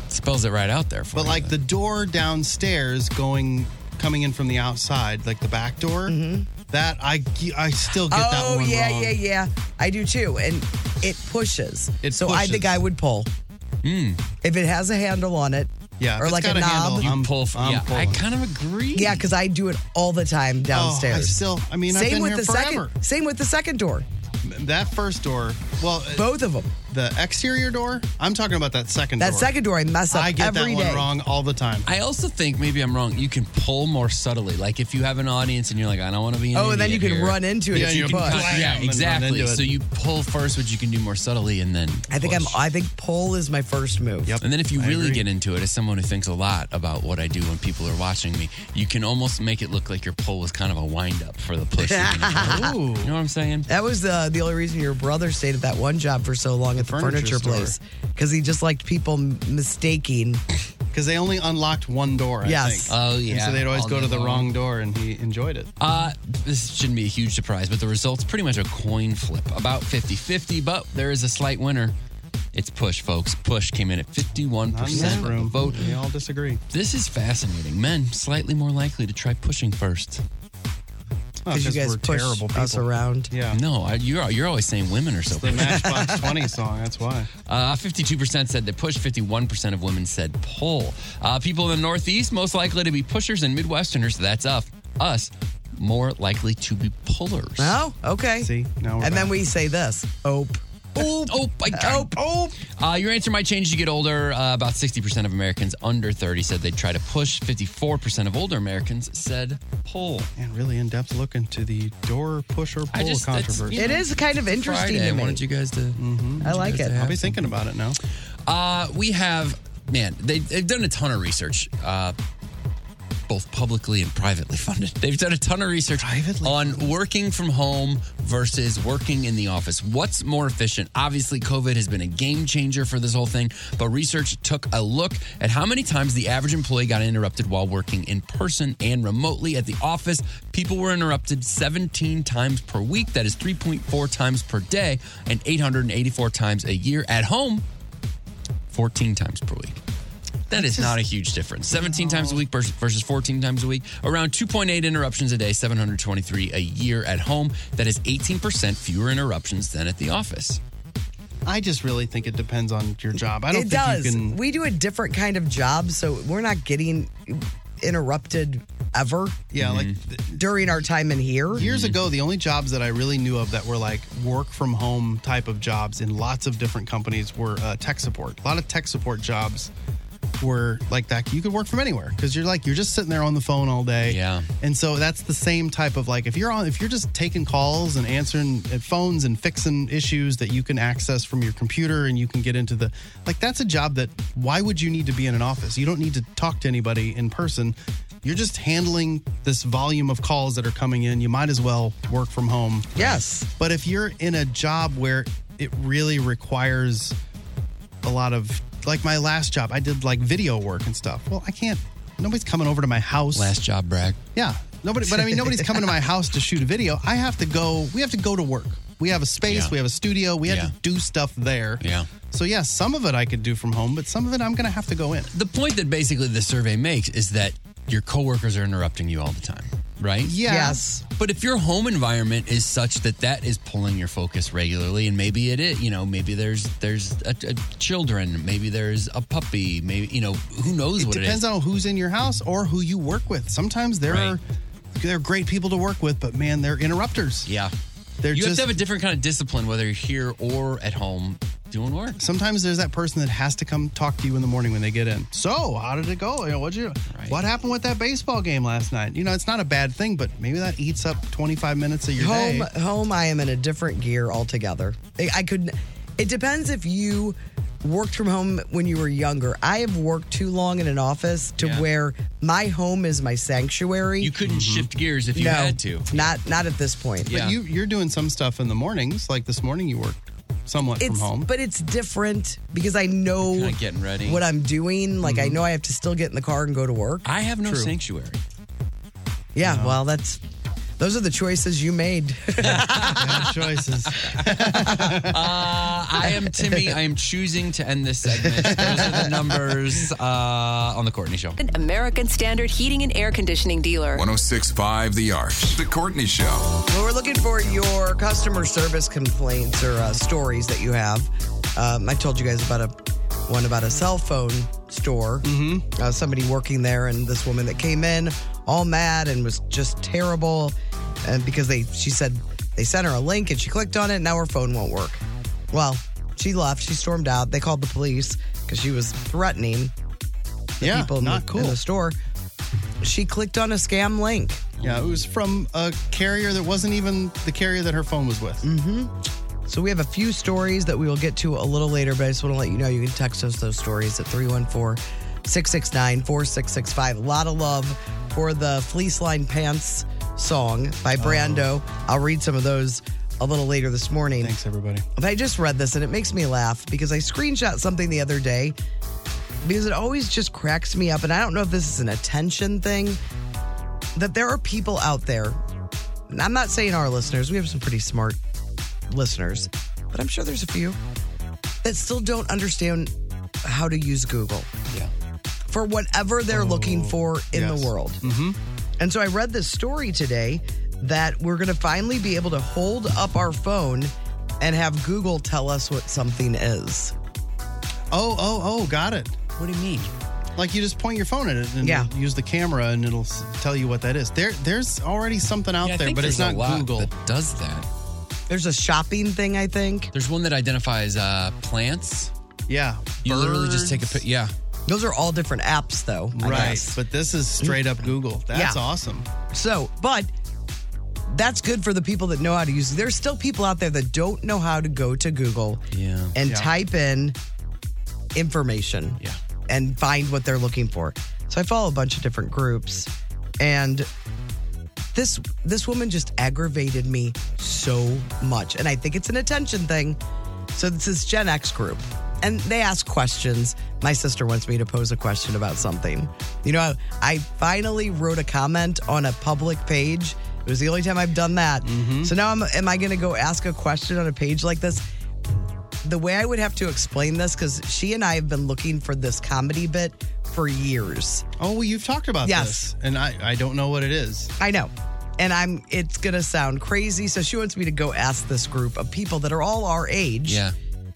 Spells it right out there. For but you, like the door downstairs going coming in from the outside, like the back door, that I I still get Mm-hmm. oh, that one yeah, wrong. yeah, yeah. I do too. And it pushes. It so I pushes. Hmm. think I would pull. If it has a handle on it, Yeah, if or it's like a got a knob. handle, You I'm- Oh, pull from- I'm yeah, I pulling. kind of agree. Yeah, because I do it all the time downstairs. still- I mean, I've same been with here the forever. second, same with the second door. That first door, well, uh, both of them. The exterior door. I'm talking about that second. That door. second door, I mess up I get every that one day. wrong all the time. I also think maybe I'm wrong. You can pull more subtly. Like if you have an audience and you're like, I don't want to be. An Oh, and then idiot you can here. run into it Yeah, if you you can push. cut- Blam, Yeah, and run exactly. into it. So you pull first, which you can do more subtly, and then. I think I'm. I think pull is my first move. Yep. And then if you really get into it, as someone who thinks a lot about what I do when people are watching me, you can almost make it look like your pull was kind of a wind up for the push. Ooh. You know what I'm saying? That was the the only reason your brother stayed at that one job for so long at the furniture, furniture store. place because he just liked people m- mistaking. Because they only unlocked one door. I Yes. think. Oh, And yeah. so they'd always All go to day the long. wrong door, and he enjoyed it. Uh, this shouldn't be a huge surprise, but the results pretty much a coin flip, about 50 50, but there is a slight winner. It's Push, folks. Push came in at 51% Not in this of the room. vote. We all disagree. This is fascinating. Men slightly more likely to try pushing first. Oh, 'Cause you 'cause guys we're push terrible us people. around. Yeah. No, I, you're you're always saying women are so. The Matchbox 20 song. That's why. Uh, 52% said they push. 51% of women said pull. Uh, people in the Northeast most likely to be pushers, and Midwesterners, that's us, us more likely to be pullers. Oh, okay. See, now Oh, and then we say this. Ope. Ope. Ope. Ope. Ope. Uh, your answer might change as you get older. Uh, about 60% of Americans under 30 said they'd try to push. 54% of older Americans said pull. And really in depth look into the door push or I pull just- it's, controversy. Mm-hmm. you It know, is kind of interesting Friday. to me. Wanted you guys to. I like it. I'll be thinking about it now. Uh, we have, man, they, they've done a ton of research. Uh, both publicly and privately funded. They've done a ton of research on working from home versus working in the office. What's more efficient? Obviously, COVID has been a game changer for this whole thing, but research took a look at how many times the average employee got interrupted while working in person and remotely at the office. People were interrupted 17 times per week. That is 3.4 times per day and 884 times a year. At home, 14 times per week. That is not a huge difference. 17 times a week vers- versus 14 times a week. Around 2.8 interruptions a day, 723 a year at home. That is 18% fewer interruptions than at the office. I just really think it depends on your job. I don't it think does. you can. We do a different kind of job, so we're not getting interrupted ever. Yeah, like during our time in here. Years ago, the only jobs that I really knew of that were like work from home type of jobs in lots of different companies were uh, tech support. A lot of tech support jobs were like that. You could work from anywhere because you're like you're just sitting there on the phone all day. Yeah, and so that's the same type of like if you're on if you're just taking calls and answering uh, phones and fixing issues that you can access from your computer and you can get into the like that's a job that why would you need to be in an office? You don't need to talk to anybody in person you're just handling this volume of calls that are coming in. You might as well work from home. Yes. But if you're in a job where it really requires a lot of, like my last job, I did like video work and stuff. Well, I can't, nobody's coming over to my house. Last job brag. Yeah. Nobody, but I mean, nobody's coming to my house to shoot a video. I have to go, we have to go to work. We have a space, Yeah. we have a studio, we have Yeah. to do stuff there. Yeah. So, yeah, some of it I could do from home, but some of it I'm going to have to go in. The point that basically the survey makes is that your coworkers are interrupting you all the time, right? Yeah. Yes. But if your home environment is such that that is pulling your focus regularly, and maybe it is, you know, maybe there's there's a, a children, maybe there's a puppy, maybe you know, who knows what depends it is. on who's in your house or who you work with. Sometimes there are they're great people to work with, but man, they're interrupters. Yeah. They're you just have to have a different kind of discipline, whether you're here or at home doing work. sometimes there's that person that has to come talk to you in the morning when they get in. So, how did it go? You know, what you what happened with that baseball game last night? You know, it's not a bad thing, but maybe that eats up 25 minutes of your home day. home I am in a different gear altogether. I, I could it depends if you worked from home when you were younger. I have worked too long in an office to Yeah. where my home is my sanctuary. You couldn't Mm-hmm. shift gears if you No, had to. Not not at this point. But you you're doing some stuff in the mornings, like this morning you worked somewhat it's, from home. But it's different because I know You're kinda getting ready. what I'm doing. Like I know I have to still get in the car and go to work. Mm-hmm. I have no sanctuary. Yeah, well, that's those are the choices you made. choices. uh, I am Timmy. I am choosing to end this segment. Those are the numbers uh, on the Courtney Show. An American Standard Heating and Air Conditioning dealer. 1065 The Arch. The Courtney Show. Well, we're looking for your customer service complaints or uh, stories that you have. Um, I told you guys about a one about a cell phone store. Mm-hmm. Uh, somebody working there, and this woman that came in all mad and was just terrible, and because they she said they sent her a link and she clicked on it, and now her phone won't work. Well, she left. She stormed out. They called the police because she was threatening the Yeah, people in, not the, cool. in the store. She clicked on a scam link. Yeah, it was from a carrier that wasn't even the carrier that her phone was with. Mm-hmm. So we have a few stories that we will get to a little later, but I just want to let you know you can text us those stories at 314 669 4665. A lot of love for the Fleece Line Pants song Oh. by Brando. I'll read some of those a little later this morning. Thanks, everybody. But I just read this and it makes me laugh because I screenshot something the other day because it always just cracks me up. And I don't know if this is an attention thing, that there are people out there, and I'm not saying our listeners, we have some pretty smart listeners, but I'm sure there's a few that still don't understand how to use Google. Yeah. For whatever they're Oh, looking for in yes. the world. Mm-hmm. And so I read this story today that we're going to finally be able to hold up our phone and have Google tell us what something is. Oh, oh, oh, got it. What do you mean? Like you just point your phone at it and Yeah. use the camera and it'll s- tell you what that is. There, there's already something out Yeah, I there, think but it's there's not a lot Google. that does that. There's a shopping thing, I think. There's one that identifies uh, plants. Yeah. You literally just take a pic. Yeah. Those are all different apps, though. I Right, guess. but this is straight up Google. That's Yeah. awesome. So, but that's good for the people that know how to use it. There's still people out there that don't know how to go to Google Yeah. and Yeah. type in information yeah. and find what they're looking for. So I follow a bunch of different groups and this this woman just aggravated me so much and i think it's an attention thing so this is gen x group and they ask questions my sister wants me to pose a question about something you know i, I finally wrote a comment on a public page it was the only time i've done that Mm-hmm. so now I'm, am i going to go ask a question on a page like this the way I would have to explain this, because she and I have been looking for this comedy bit for years. Oh, well, you've talked about yes. this, and I, I don't know what it is. I know. And I'm it's gonna sound crazy. So she wants me to go ask this group of people that are all our age. Yeah.